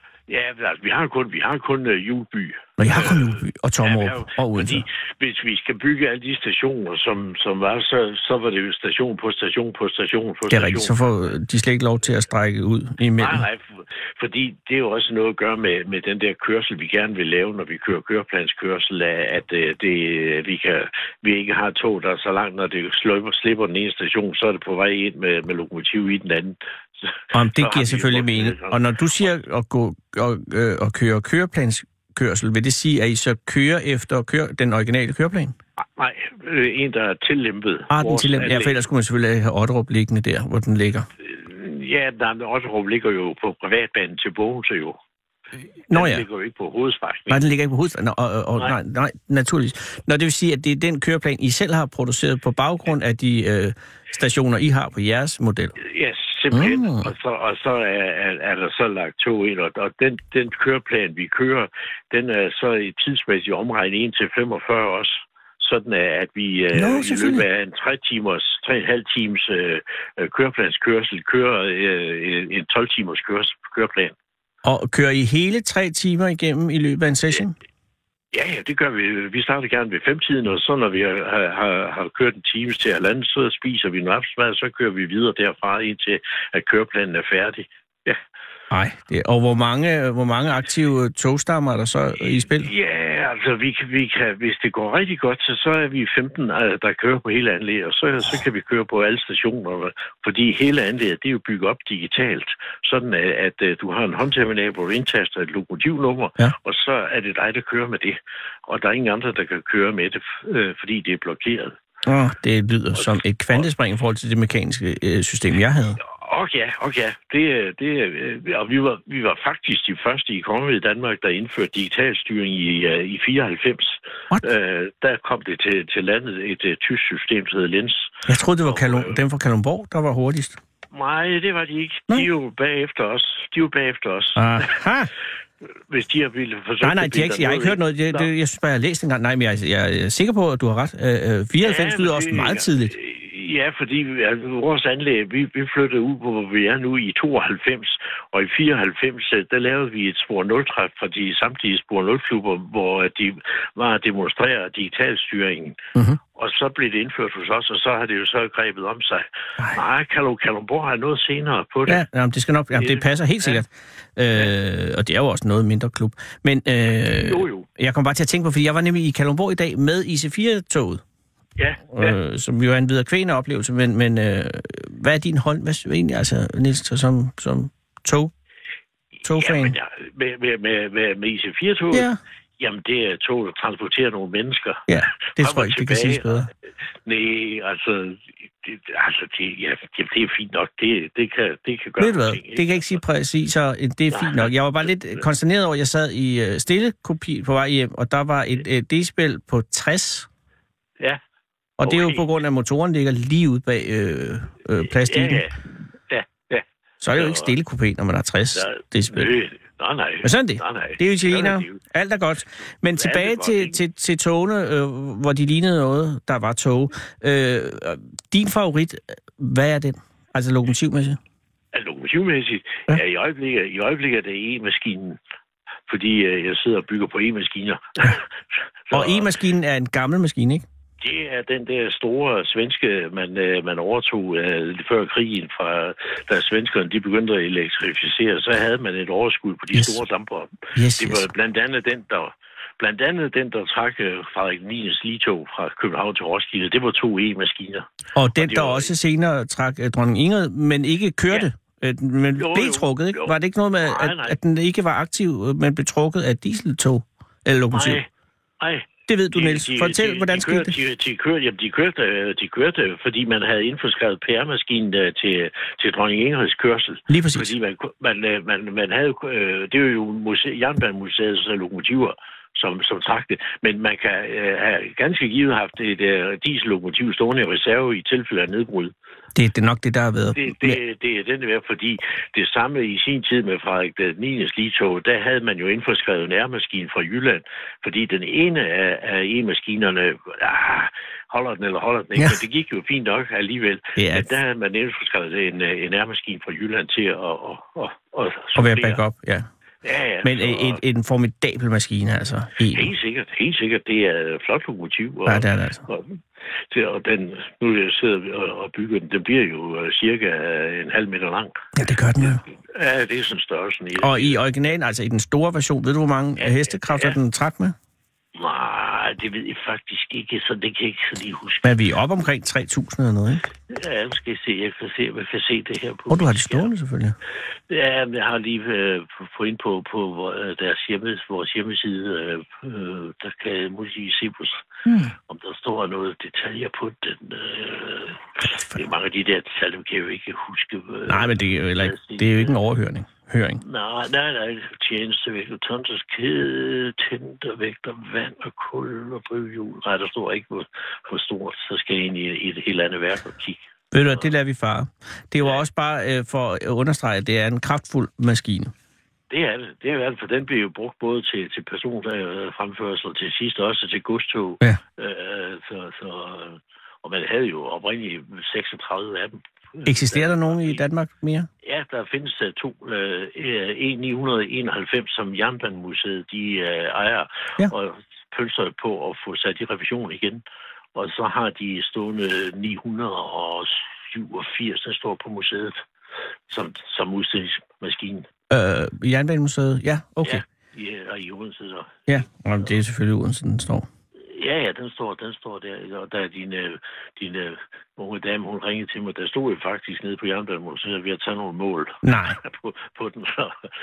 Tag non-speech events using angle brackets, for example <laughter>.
Ja, men altså, vi har kun, vi har kun uh, Julby. Når jeg har kun Juleby og Tommerup Erhverv, og Odense. Fordi hvis vi skal bygge alle de stationer, som, som var, så, så var det jo station på station på station på Det er station. rigtigt, så får de slet ikke lov til at strække ud imellem. Nej, nej, for- fordi det er jo også noget at gøre med, med den der kørsel, vi gerne vil lave, når vi kører køreplanskørsel, af, at øh, det, vi, kan, vi ikke har tog, der er så langt, når det slipper, slipper den ene station, så er det på vej ind med, med lokomotiv i den anden. Så- Om så det har vi giver jo selvfølgelig brugt det mening. sådan. Og når du siger at gå og, øh, og køre køreplanskørsel, vil det sige, at I så kører efter køre, den originale køreplan? Nej, øh, en, der er tillæmpet. Ah, den vores til, ja, for anlæg. ellers skulle man selvfølgelig have Otterup liggende der, hvor den ligger. Ja, nej, men Otterup ligger jo på privatbanen til Bogense jo. Nå Den ja, ligger jo ikke på hovedstrækningen. nej, den ligger ikke på hovedstaden. Og, og, og, nej. Nej. nej, naturligvis. Nå, det vil sige, at det er den køreplan, I selv har produceret på baggrund af de øh, stationer, I har på jeres model. Ja, simpelthen. Mm. Mm. Og så, og så er, er, er der så lagt tog ind, og, og den, den køreplan, vi kører, den er så i tidsmæssig omregning 1 til 45 også. Sådan er, at vi øh, Nå, i løbet selvfølgelig. af en 3 timers, 3,5 times øh, øh, køreplanskørsel kører øh, en- en 12 timers kørs, køreplan. Og kører I hele tre timer igennem i løbet af en session? Ja, ja, det gør vi. Vi starter gerne ved femtiden, og så når vi har, har- har, har kørt en time til halvanden, så spiser vi en aftensmad, og så kører vi videre derfra indtil, at køreplanen er færdig. Nej. Det, og hvor mange, hvor mange aktive togstammer er der så i spil? Ja, altså, vi kan, vi kan, hvis det går rigtig godt, så, så er vi 15, øh, der kører på hele anlægget, og så, så kan vi køre på alle stationerne, fordi hele anlægget, det er jo bygget op digitalt, sådan at, at øh, du har en håndterminal, hvor du indtaster et lokomotivnummer, Ja. ja. og så er det dig, der kører med det, og der er ingen andre, der kan køre med det, øh, fordi det er blokeret. Oh, det lyder som et kvantespring i forhold til det mekaniske øh, system, jeg havde. Og ja, og ja. Det, øh, det, øh, og vi var, vi var faktisk de første i kongeriget Danmark, der indførte digital styring i, øh, i 94. What? Øh, der kom det til, til landet et øh, tysk system, der hedder Lens. Jeg troede, det var Kalum- dem fra Kalundborg, der var hurtigst. Nej, det var de ikke. Nej. De er jo bagefter os. De er jo bagefter os. Aha. Hvis de har ville forsøge... Nej, nej, de har ikke, jeg har ikke hørt noget. Det, det, jeg synes bare, jeg har læst en gang. Nej, men jeg, jeg er sikker på, at du har ret. Øh, øh, 94 lyder også meget tidligt. Ja, fordi altså, vores anlæg, vi, vi flyttede ud på, hvor vi er nu i 92, og i 94, øh, der lavede vi et spor 0-træf fra de samtlige spor 0-klubber, hvor øh, de var at demonstrere digitalstyringen. Mhm. Og så blev det indført hos os, og så har det jo så grebet om sig. Nej, Kalum, Kalumborg har noget senere på det. Ja, jamen, det skal nok, jamen, det passer helt sikkert. Øh, og det er jo også noget mindre klub. Men øh, Jo, jo. jeg kom bare til at tænke på, fordi jeg var nemlig i Kalundborg i dag med IC4-toget, Ja, ja. øh, som jo er en videre kvæne oplevelse. Men, men øh, hvad er din hold? Hvad synes du egentlig, altså, Niels, så som, som tog? ja Togfan? men, ja, med, med, med, med, med IC4-toget, Ja, jamen det er tog, der transporterer nogle mennesker. ja, det Frem tror jeg og ikke, det kan tilbage, siges bedre. Nej, altså, det, altså det, ja, det, det er fint nok. Det, det, kan, det kan gøre Ved du hvad, nogle ting, det kan jeg ikke sige præcis, så øh, det er fint nok. Jeg var bare lidt konsterneret over, at jeg sad i øh, stille kopi på vej hjem, og der var et øh, decibel på 60, Ja, og det er jo Okay. på grund af, at motoren ligger lige ud bag øh, øh, ja, plastikken. ja. ja, ja. Så er det jo ikke stille kopi, når man har 60 decibel. Nø, nej, nej. Men sådan er det. Nej, nej. Det er jo Sådan italienere. det jo. Alt er godt. Men tilbage godt, til, ikke? til, til togene, øh, hvor de lignede noget, der var tog. Øh, din favorit, hvad er den? Altså lokomotivmæssigt? Altså, lokomotivmæssigt, Ja. ja. ja i, øjeblikket, i øjeblikket er det e-maskinen. Fordi øh, jeg sidder og bygger på <laughs> e-maskiner. Så- Og e-maskinen er en gammel maskine, ikke? Det er den der store svenske, man, øh, man overtog øh, lidt før krigen, fra, da svenskerne de begyndte at elektrificere, så havde man et overskud på de Yes. yes. store dampere. Yes, Det yes. var blandt andet den, der blandt andet den, der trak øh, Frederik Niels Litog fra København til Roskilde. Det var to E-maskiner. Og den, det der var- også senere trak øh, dronning Ingrid, men ikke kørte, ja. men Jo, blev jo, trukket, ikke? jo. Var det ikke noget med, Nej, nej. at, at den ikke var aktiv, øh, men blev trukket af dieseltog eller lokomotiv? Nej, nej. Det ved du, Niels. Fortæl, hvordan de skete kørte, det? De, de, kørte, jamen, de, kørte, øh, de kørte, fordi man havde indforskrevet PR-maskinen øh, til, til dronning Ingrids kørsel. Lige præcis. Fordi man, ku- man, øh, man, man havde, øh, det er jo muse- Jernbanemuseets øh, lokomotiver, som, som trak det. Men man kan øh, have ganske givet haft et øh, diesellokomotiv stående i reserve i tilfælde af nedbrud. Det, det er nok det, der har været. Det, det, det er den der, fordi det samme i sin tid med Frederik den 9. Litog, der havde man jo indforskrevet en airmaskine fra Jylland, fordi den ene af, af e-maskinerne, ah, holder den eller holder den ikke, Ja. ja. men det gik jo fint nok alligevel. Det Ja. er- Men der havde man indforskrevet en, øh, en airmaskine fra Jylland til at... at, at, at, at være backup, ja. Ja, ja. Men øh, så- en, en formidabel maskine, altså. En. Helt sikkert, helt sikkert. Det er et flot lokomotiv. Og, Ja, det er det altså. Og, til, og den, nu jeg sidder vi og, og bygger den, den bliver jo øh, cirka øh, en halv meter lang. Ja, det gør den jo. Ja, det er sådan størrelsen i det. Og i originalen, altså i den store version, ved du, hvor mange ja, hestekræfter ja. den trak med? Nej, det ved jeg faktisk ikke, så det kan jeg ikke så lige huske. Men vi er oppe omkring 3.000 eller noget, ikke? Ja, nu skal jeg se, jeg kan se, jeg kan se det her på. Og du har min det skærm. stående, selvfølgelig. Ja, men jeg har lige øh, på- på ind på, på vor- deres hjemmes, vores hjemmeside. Øh, øh, der kan jeg måske lige se, på, hmm. om der står noget detaljer på den. Øh, det er mange af de der detaljer, kan jeg jo ikke huske. Øh, Nej, men det er jo, heller ikke, det er jo ikke en overhøring. Høring. Nej, nej, nej. Tjenestevægt og tonsers kæde, tændervægt og vand og kul og drivhjul. Nej, der står ikke, hvor, hvor stort. Så skal jeg ind i, i et helt andet værk og kigge. Ved du, hvad, det lader vi fare. Det var også bare øh, for at understrege, at det er en kraftfuld maskine. Det er det. Det er det, for den bliver jo brugt både til, til personfremførsel og til sidst også til godstog. Ja. Øh, så, så, og man havde jo oprindeligt 36 af dem. Eksisterer der nogen i Danmark mere? Ja, der findes uh, to. Uh, en 991, som Jernbanemuseet de uh, ejer Ja. ja. og pølser på at få sat i revision igen. Og så har de stående 987, der står på museet som, som udstillingsmaskine. Øh, Jernbanemuseet? Ja, okay. Ja, i, og i Odense så. Ja, ja. Jamen, det er selvfølgelig uden, den står. Ja, ja, den står, den står der. Og der din, øh, din øh, unge dame, hun ringede til mig. Der stod jo faktisk nede på Jernbanemuseet ved at tage nogle mål <laughs> Nej. på, på den. Så,